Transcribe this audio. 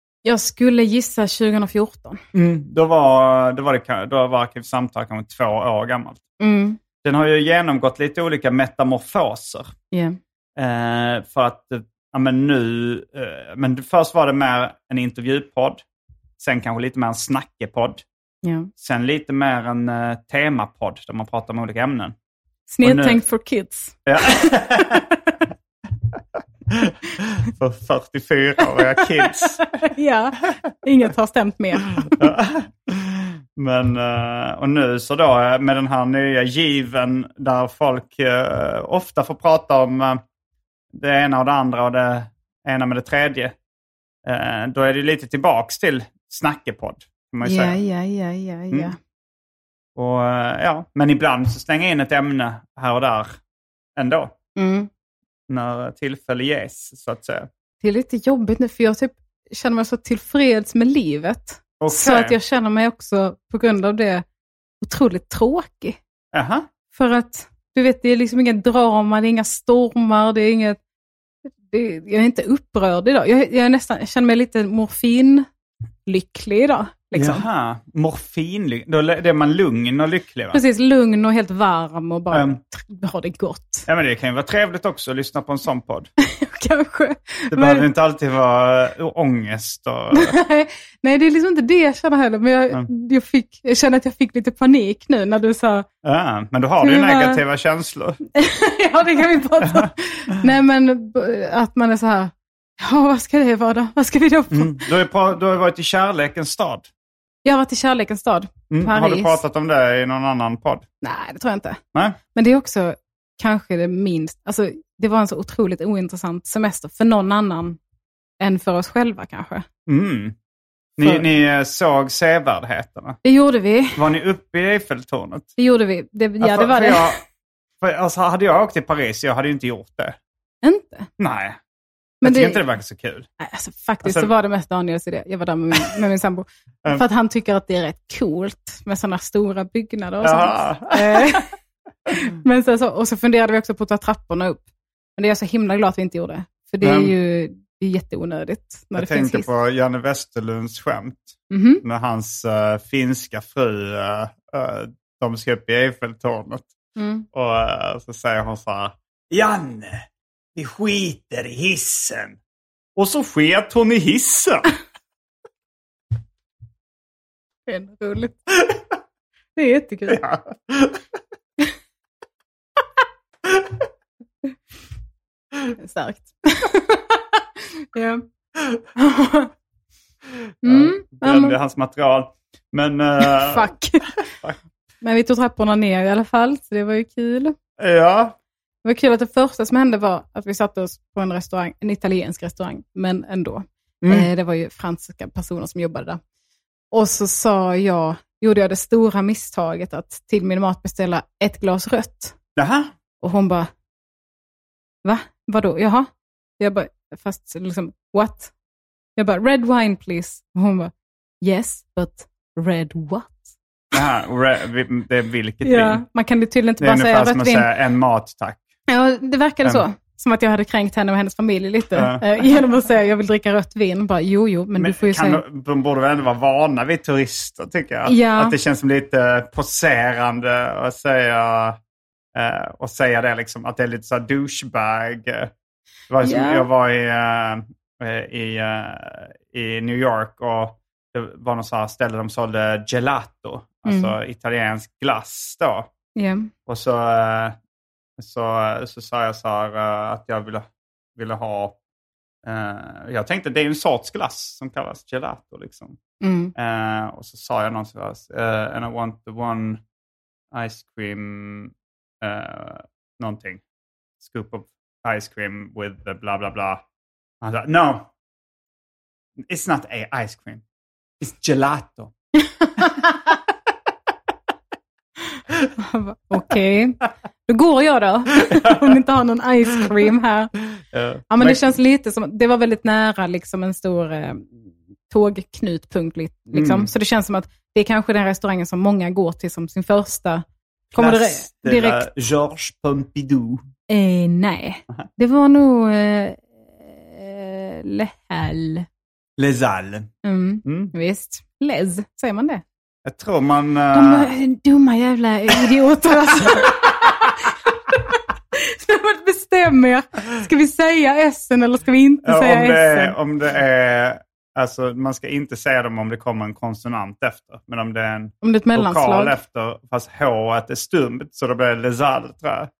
Jag skulle gissa 2014. Då var, då var, det, ka- då var Arkivsamtal kanske två år gammalt. Mm. Den har ju genomgått lite olika metamorfoser. ja. Eh, för att eh, ja, men nu, eh, men först var det mer en intervjupodd. Sen kanske lite mer en snackepodd. ja. Sen lite mer en eh, temapodd där man pratar om olika ämnen. Snedtänkt for kids. Ja. för 44-åriga kids. ja, inget har stämt mer. Men, eh, och nu så då eh, med den här nya given där folk eh, ofta får prata om eh, det ena och det andra och det ena med det tredje. Eh, Då är det lite tillbaks till snackepodd. Kan man ju Ja, säga. ja, ja, ja, ja. Mm. Och, eh, ja. Men ibland så slänger jag in ett ämne här och där ändå. Mm. När tillfälle ges så att säga. Det är lite jobbigt nu, för jag typ känner mig så tillfreds med livet. Okej. Så att jag känner mig också, på grund av det, otroligt tråkig. Aha. För att, du vet, det är liksom inget drama, det är inga stormar, det är inget... Det, jag är inte upprörd idag. Jag, jag, är nästan, jag känner mig lite morfinlycklig idag. Liksom. Jaha, morfin. Då är man lugn och lycklig va? Precis, lugn och helt varm och bara Ehm. tr- ha det gott. Ja, men det kan ju vara trevligt också att lyssna på en sån podd. Kanske. Det Men- behöver inte alltid vara eh, ångest. Och... Nej, nej, det är liksom inte det jag känner heller. Men jag, Mm. jag, fick, jag känner att jag fick lite panik nu när du sa, Ja, men då har du ju Skulle vara- negativa känslor. ja det kan vi prata om. nej men b- att man är så här, ja vad ska det vara då? Vad ska vi då på? Mm. Du har, ju pra- du har ju varit i kärlekens stad. Jag har varit i kärlekens stad, Mm. Paris. Har du pratat om det i någon annan podd? Nej, det tror jag inte. Nej? Men det är också kanske det minst, alltså det var en så otroligt ointressant semester för någon annan än för oss själva kanske. Mm. Ni, För- ni eh, såg sevärdheterna. Det gjorde vi. Var ni uppe i Eiffeltornet? Det gjorde vi. Det, ja, för, det var för det. Jag, för, alltså, hade jag åkt till Paris, jag hade ju inte gjort det. Inte. Nej, Men jag tycker det- inte det verkar så kul. Nej, alltså, faktiskt Alltså- så var det mest Daniels idé. Jag var där med min, med min sambo. Mm. För att han tycker att det är rätt coolt med sådana stora byggnader och sånt. Jaha. Eh, Men sen så, och så funderade vi också på att ta trapporna upp. Men det är jag så himla glad att vi inte gjorde. För det är Mm. ju det är jätteonödigt när Jag det finns tänkte hiss. på Janne Westerlunds skämt. Mhm. med hans eh, finska fru. eh, eh, de ska upp i Eiffeltornet. Mm. Och eh, så säger hon så här. Janne, vi skiter i hissen. Och så sket hon i hissen. Det är ändå roligt. Det är jättekul. Ja. Starkt. ja. Mm. Ja, Ja, det men- är hans material. Men, eh, Fuck. Fuck. Men vi tog trapporna ner i alla fall, så det var ju kul. ja. Det var kul att det första som hände var att vi satte oss på en restaurang, en italiensk restaurang, men ändå. Mm. Eh, det var ju franska personer som jobbade där. Och så sa jag, gjorde jag det stora misstaget att till min mat beställa ett glas rött. Jaha. Och hon bara, va? Vadå? Jaha? Jag bara, fast liksom, what? Jag bara, red wine please. Och hon bara, yes, but red what? Jaha. re- vi- Det är vilket Ja, vin. man kan ju tydligen inte Det är bara ungefär säga som rött att vin. säga en mat tack. Ja, det verkade Mm. så. Som att jag hade kränkt henne och hennes familj lite. Ja. Eh, Genom att säga jag vill dricka rött vin. Bara, jo, jo, men, du får ju kan säga... de, de borde väl ändå vara vana vid turister tycker jag. Ja. Att det känns som lite poserande att säga, eh, och säga det liksom. Att det är lite så här douchebag. Det var ju som, Ja. Jag var i, eh, eh, i, eh, i New York och det var någon så här ställe de sålde gelato. Alltså Mm. italiensk glass då. Ja. Och så, eh, så, så sa jag så här eh, att jag ville, ville ha Eh, jag tänkte det är ju en sorts glass som kallas gelato. Liksom. Mm. Eh, och så sa jag någonstans, uh, and I want the one ice cream, uh, någonting. Scoop of ice cream with the bla bla bla. Han sa, no, it's not a ice cream, it's gelato. Han bara, Okej, då går jag då. Om ni inte har någon ice cream här. Eh, Ja, men det känns lite som, det var väldigt nära liksom en stor eh, tågknutpunkt. li- Liksom. Mm. Så det känns som att det är kanske den restaurangen som många går till som sin första. Kommer det Place re- de la direkt? Georges Pompidou. Eh, nej, det var nog eh, eh, Le Hall. Les Halles. Mm, Mm. visst. Les, säger man det? Jag tror man... eh, De är dumma jävla idioter alltså. Nej, men Bestäm er. Ska vi säga S eller ska vi inte Ja, säga om, det S? är, om det är... Alltså, man ska inte säga dem om det kommer en konsonant efter. Men om det är en Om det är ett vokal mellanslag. efter, fast H är stumt, så då blir det lesal, tror jag.